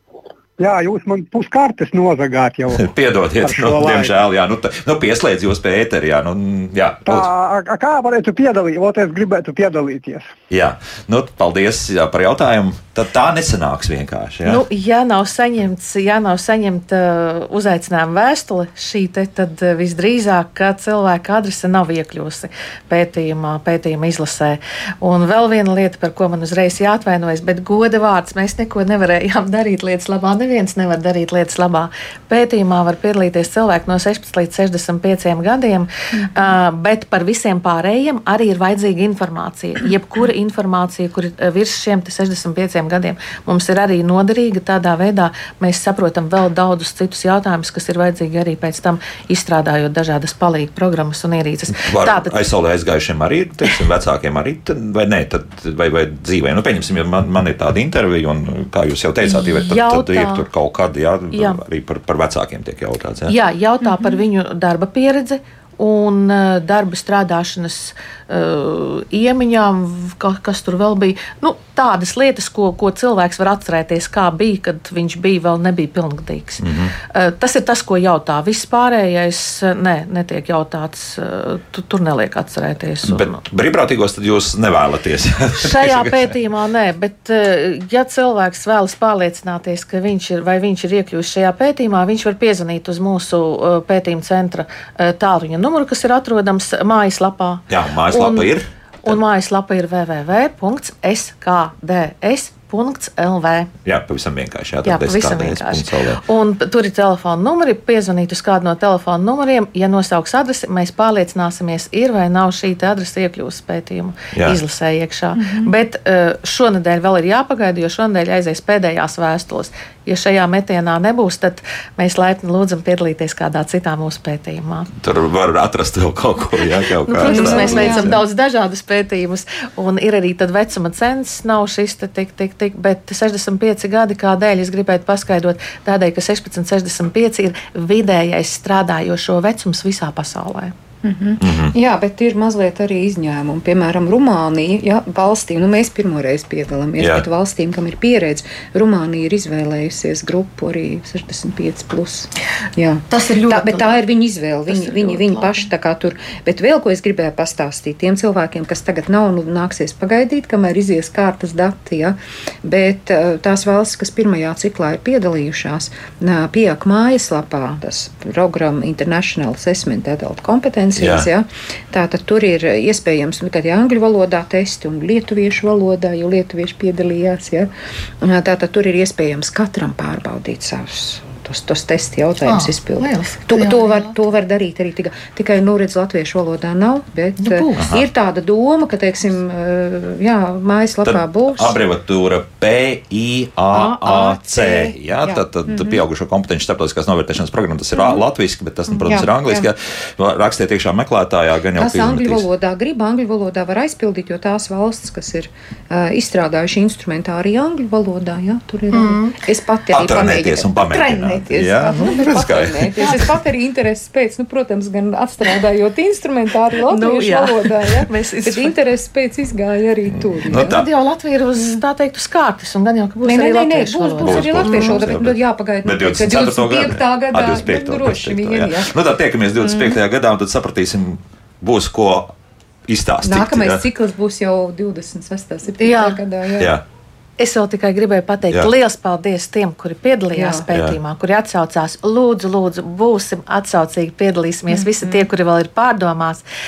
Jā, jūs man puskartes nozagāt jau. Piedodiet, nu, diemžēl, jā, nu, tā, nu pieslēdz jūs pie ēterā. Nu, jā, tā, kā varētu piedalīties? Es gribētu piedalīties. Jā, nu, paldies jā, par jautājumu. Tad tā nesanāks vienkārši. Jā? Nu, ja nav saņemts, ja nav saņemta uh, uzaicinājuma vēstule, šī te, tad uh, visdrīzāk, ka cilvēka adrese nav iekļūsi pētījumā, pētījuma izlasē. Un vēl viena lieta, par ko man uzreiz jāatvainojas, bet goda vārds mēs neko nevarējām darīt lietas labā neviens nevar darīt lietas labā. Pētījumā var piedalīties cilvēki no 16 līdz 65 gadiem, mm. uh, bet par visiem pārējiem arī ir vajadzīga informācija. Jebkura informācija, kur ir virs šiem 65 gadiem, mums ir arī noderīga. Tādā veidā mēs saprotam vēl daudzus citus jautājumus, kas ir vajadzīgi arī pēc tam izstrādājot dažādas palīga programmas un ierīces. Tātad aizsaulē aizgājušiem arī ir, teiksim, vecākiem arī, tad, vai nē, tad, vai, vai dzīvē. Nu, pieņemsim, ja man, man ir tāda intervija, un kā jūs jau teicāt, tad, tad ir tur kaut kādi, jā, jā. arī par, par vecākiem tiek jautāts. Jā, jā jautā mm -hmm. par viņu darba pieredzi un uh, darba strādāšanas uh, iemaņām, ka, kas tur vēl bija. Nu, tādas lietas, ko, ko cilvēks var atcerēties, kā bija, kad viņš bija vēl nebija pilngadīgs. Mm -hmm. uh, tas ir tas, ko jautā. Viss pārējais ne, netiek jautāts. Uh, tu, tur neliek atcerēties. Un, bet brīvprātīgos tad jūs nevēlaties? šajā pētījumā nē, bet uh, ja cilvēks vēlas pārliecināties, ka viņš ir vai viņš ir iekļuvis šajā pētījumā, viņš var piezvanīt uz mūsu uh, pētījuma centra uh, tālruņa numuru, kas ir atrodams mājaslapā. Jā, mājaslapa un, ir. Un mājaslapa ir www.skds LV. Jā, pavisam vienkārši. Jā, jā pavisam vienkārši. Un tur ir telefona numuri. Piezvanīt uz kādu no telefona numuriem. Ja nosauks adresi, mēs pārliecināsimies, ir vai nav šī adrese iekļūst pētījumu jā. izlasē iekšā. Mm -hmm. Bet eh, šonadēļ vēl ir jāpagaida, jo šonadēļ aizies pēdējās vēstules. Ja šajā metienā nebūs, tad mēs laipni lūdzam piedalīties kādā citā mūsu pētījumā. Tur var atrast vēl kaut ko, jā, kaut nu, protams, mēs veicam daudz dažādus pētījumus, un ir arī vecuma census, nav šis tik, tik, tik, bet 65 gadi, kādēļ es gribētu paskaidrot, tādēļ, ka 16, 65 ir vidējais strādājošo vecums visā pasaulē. Mm -hmm. Mm -hmm. Jā, bet ir mazliet arī izņēmumi. Piemēram, Rumānija, ja, valstīm, nu mēs pirmoreiz piedalāmies, Jā. bet valstīm, kam ir pieredze, Rumānija ir izvēlējusies grupu arī 65. Plus. Jā. Tas ir ļoti tā, bet tā ir viņa izvēle. Viņi, viņi, viņi paši tā kā tur. Bet vēl ko es gribēju pastāstīt tiem cilvēkiem, kas tagad nav, nu, nāksies pagaidīt, kamēr izies kārtas dati. Ja? Bet eh, tās valstis, kas pirmajā ciklā ir piedalījušās, pieak mājaslapā, tas programma International Assessment Adult Competence dimensijas. Ja? Tātad tur ir iespējams nu, tikai angļu valodā testi un lietuviešu valodā, jo lietuvieši piedalījās. Ja? Tātad tur ir iespējams katram pārbaudīt savus tos, tos testu jautājumus oh, izpildīt. To, jā, to, var, to var darīt arī tikai, tikai nu, redz, latviešu valodā nav, bet nu, būs. uh, ir tāda doma, ka, teiksim, uh, jā, mājaslapā būs. Abreviatūra PIAAC, jā, jā, tad, tad mm -hmm. pieaugušo kompetenci starptautiskās novērtēšanas programma, tas ir mm -hmm. latviski, bet tas, nu, protams, jā, ir angliski. Rakstiet iekšā meklētājā, gan jau Kas angļu valodā grib, angļu valodā var aizpildīt, jo tās valsts, kas ir uh, izstrādājuši instrumentāri angļu valodā, jā, tur ir. Mm. Es pati arī pamēģināju trenēties. Jā, nu, patrenēties. Es pat arī intereses pēc, nu, protams, gan atstrādājot instrumentāri latviešu nu, valodā, ja? Mēs bet intereses pēc izgāja arī tur. Nu, tā. Tad jau Latvija ir uz, tā teikt, uz kārtas, un gan jau, ka būs nē, arī nē, nē, būs, būs arī latviešu valoda, bet nu, jāpagaida. Bet 25. gadā, nu, droši vien, jā. Nu, tā tiekamies 25. Mm. gadā, un tad sapratīsim, būs ko izstāstīt. Nākamais cikls būs jau 26. gadā. Jā. jā. Es vēl tikai gribēju pateikt, Jā. liels paldies tiem, kuri piedalījās Jā. pētījumā, Jā. kuri atsaucās. Lūdzu, lūdzu, būsim atsaucīgi, piedalīsimies. Mm -hmm. Visi tie, kuri vēl ir pārdomās,